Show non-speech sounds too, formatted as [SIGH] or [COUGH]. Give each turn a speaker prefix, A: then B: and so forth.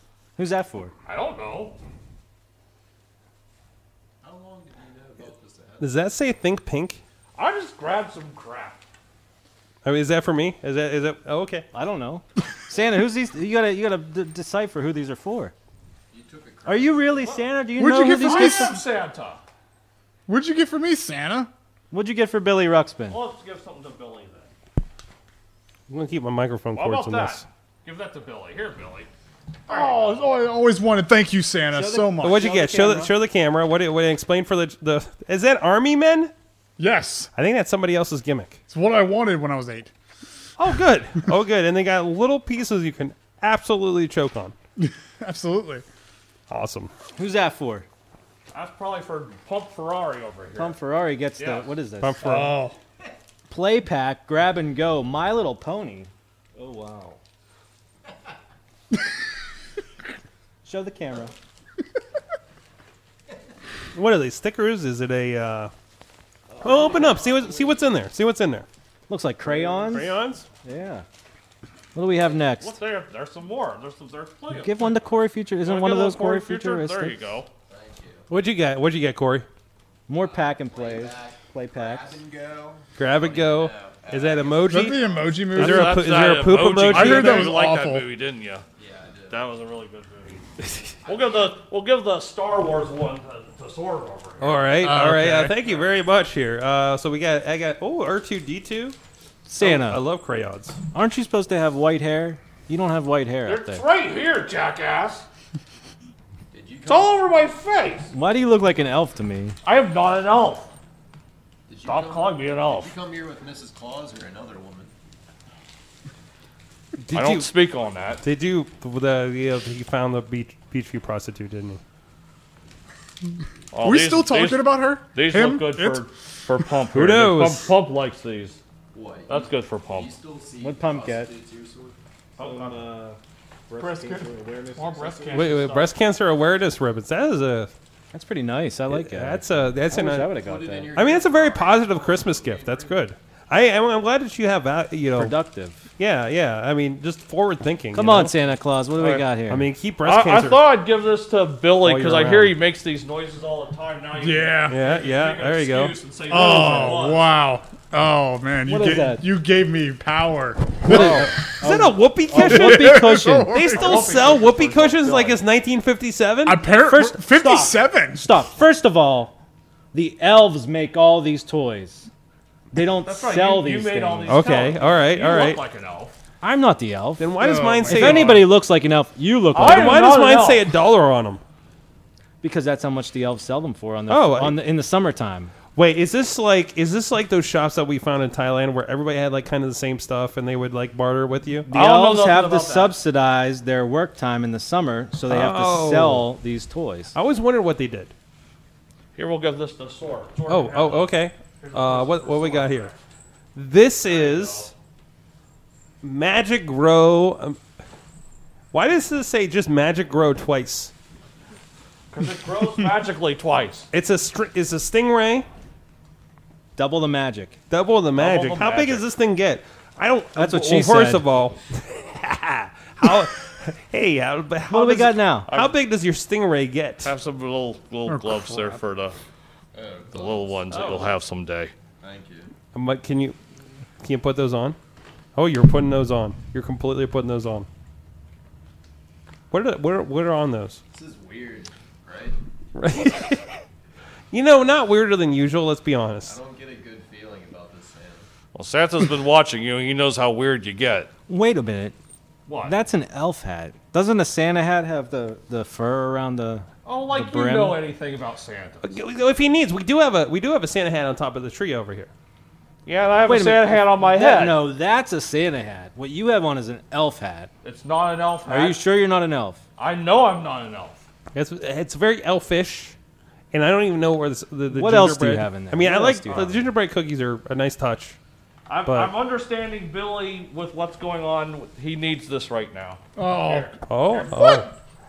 A: Who's that for?
B: I don't know.
C: How long did you know about this? ad?
D: does that say think pink?
B: I just grabbed some crap.
D: I mean, is that for me? Is that is that? Oh, okay.
A: I don't know. Santa, who's these? You gotta you gotta d- decipher who these are for.
C: You took a crack.
A: Are you really Santa? Do you
E: Where'd
A: know
E: you
A: who
E: get
A: these
E: this
B: I
A: gifts?
B: am Santa.
E: What'd you get for me, Santa?
A: What'd you get for Billy Ruxpin?
B: Well, let's give something to Billy then.
D: I'm gonna keep my microphone
B: How
D: cords
B: about
D: on
B: that?
D: this.
B: Give that to Billy. Here, Billy.
E: Oh, I always wanted. Thank you, Santa, so much.
D: But what'd you get? show the show the camera. What? do- What? Explain for the the. Is that army men?
E: yes,
D: I think that's somebody else's gimmick.
E: it's what I wanted when I was eight. [LAUGHS]
D: Oh, good. [LAUGHS] oh, good. And they got little pieces you can absolutely choke on.
E: Absolutely.
D: Awesome.
A: Who's that for?
B: That's probably for Pump Ferrari over here.
A: Tom Ferrari gets
B: Yeah.
A: the what is this?
D: Pump for
E: Oh,
A: Play pack, grab and go, My Little Pony. Oh wow.
B: [LAUGHS]
A: Show the camera.
D: what are these stickers? Is it a? Uh, well, open up. See what see what's in there. See what's in there.
A: Looks like crayons.
B: Crayons?
A: Yeah. What do we have next?
B: What's there? There's some more. There's some. There's plenty. of-
A: Give one to Corey Future. Isn't
B: Wanna
A: one
B: give
A: of
B: a
A: those Corey
B: Corey Future?
A: futuristic?
B: There you go.
D: What'd you get? What'd you get, Corey?
A: More pack and plays. Play packs.
C: Go.
D: Grab it, go. Is that
E: is that the
D: emoji?
E: emoji movie?
D: Is there a
B: That's
D: po- is there a
B: that
D: poop emoji?
E: I heard that
B: You
E: was
B: liked
E: awful.
B: That movie, didn't you? Yeah, I did. That was a really good movie. [LAUGHS] we'll give the we'll give the Star Wars one to, to Sword over here.
D: All right, all right.
E: okay.
D: Uh, thank you very much. Here, uh, so we got I got oh R two D two. Oh, I
A: Santa,
D: love crayons.
A: aren't you supposed to have white hair? You don't have white hair out
B: It's
A: there.
B: right here, jackass. It's all over my face.
A: Why do you look like an elf to me?
B: I am not an elf.
C: Did you
B: Stop
C: come,
B: calling me an
C: Did you
B: elf.
C: come here with Mrs. Claus or another woman?
D: Did
B: I don't
D: you
B: speak on that.
D: did you the you know, he found the beach beachview prostitute didn't he?
B: Oh,
E: Are we
B: these-
E: still talking
B: these-
E: about her?
B: These
E: Him?
B: look good
E: It?
B: for, for pump.
D: Who
B: here.
D: knows?
B: Pump, pump likes these.
C: What? you-
B: That's good for
C: You
B: pump.
C: still see
A: What Um, uh, pump get?
C: prostitutes here, so Oh, uh,
D: Wait, wait, breast cancer awareness ribbons. That is a
A: That's pretty nice. I like it.
D: that's a that's
A: I
D: an.
A: wish I would
D: I
A: have got
C: Put it in
A: that.
C: your.
D: mean, that's a very positive Christmas gift. That's good. I I'm, I'm glad that you have that. You know,
A: Productive.
D: yeah, yeah. I mean, just forward thinking.
A: Come
D: Oh. you
A: on,
D: know?
A: Santa Claus. What do we
D: All right.
A: got here?
D: I mean, keep breast
B: I, I
D: cancer.
B: thought I'd give this to Billy
D: All
B: because
D: year
B: I hear
D: round.
B: he makes these noises all the time. Now you
E: Yeah.
D: yeah, yeah. There you go.
E: Oh wow. Oh man, you
A: What is
E: gave-
A: that?
E: you gave me power.
D: Is that a whoopee cushion?
A: whoopee cushion.
D: They still sell whoopee cushions like it's 1957.
E: Apparently,
A: First-
E: fifty-seven.
A: Stop. First of all, the elves make all these toys. They don't
B: right,
A: sell
B: you- you
A: these
B: made
A: things.
B: all these-
D: Okay, all right, all
B: look
D: right.
B: like an elf.
A: I'm not the elf.
D: Then why does
E: Oh
D: mine
E: my
D: say?
A: if anybody looks like an elf, you look like
B: am
A: an
D: why
A: elf.
D: does
B: not
D: mine
B: an
D: say a
B: elf.
D: dollar on them?
A: Because that's how much the elves sell them for on the,
D: Oh, I-
A: on the, in the summertime.
D: Wait, is this like is this like those shops that we found in Thailand where everybody had like kind of the same stuff and they would like barter with you?
A: The
B: I don't know
A: elves
B: nothing
A: have to
B: about that.
A: subsidize their work time in the summer, so they have
D: Oh.
A: to sell these toys.
D: I always wondered what they did.
B: Here we'll give this to Sword. Sword
D: Oh,
B: can have
D: oh,
B: this.
D: okay. Uh, what what we got here? This is Magic Grow. Um, why does this say just Magic Grow twice?
B: Because it grows magically twice.
D: It's a str- it's a stingray.
A: Double the magic.
D: Double the magic.
B: the
D: How big
B: magic.
D: does this thing get? I don't.
A: That's what
D: well,
A: she
D: First
A: said.
D: of all, [LAUGHS] how? hey, how, but how
A: What do we
D: does-
A: got now?
D: How big does your stingray get?
B: Have some little little gloves there for the
D: Uh,
B: the little ones that you'll have someday.
C: Thank you.
D: Um, what- can you can you put those on? Oh, you're putting those on. You're completely putting those on. What are what are, what are on those?
C: This is weird, right?
D: You know, not weirder than usual. Let's be
C: I
D: honest.
C: don't get a good feeling about this, Santa.
B: Well, Santa's been watching you. He knows how weird you get.
A: Wait a minute.
B: What?
A: That's an elf hat. Doesn't a Santa hat have the, the fur around the.
B: oh, like
A: the brim. know
B: anything about Santa.
D: If he needs, we do have a we do have a Santa hat on top of the tree over here.
B: Yeah, and I have
A: Wait
B: a
A: a
B: Santa
A: minute.
B: hat on my
A: That-
B: head.
A: no, that's a Santa hat. What you have on is an elf hat.
B: It's not an elf hat.
A: Are you sure you're not an elf?
B: I know I'm not an elf.
D: It's it's very elfish, and I don't even know where this, the, the
A: What else do you
D: gingerbread-
A: have in there?
D: I mean,
A: What
D: I
A: else
D: like
A: do you
D: the
A: have?
D: gingerbread cookies are a nice touch.
B: I'm,
D: But-
B: I'm understanding Billy with what's going on. He needs this right now.
E: Oh,
D: Oh,
E: whoa!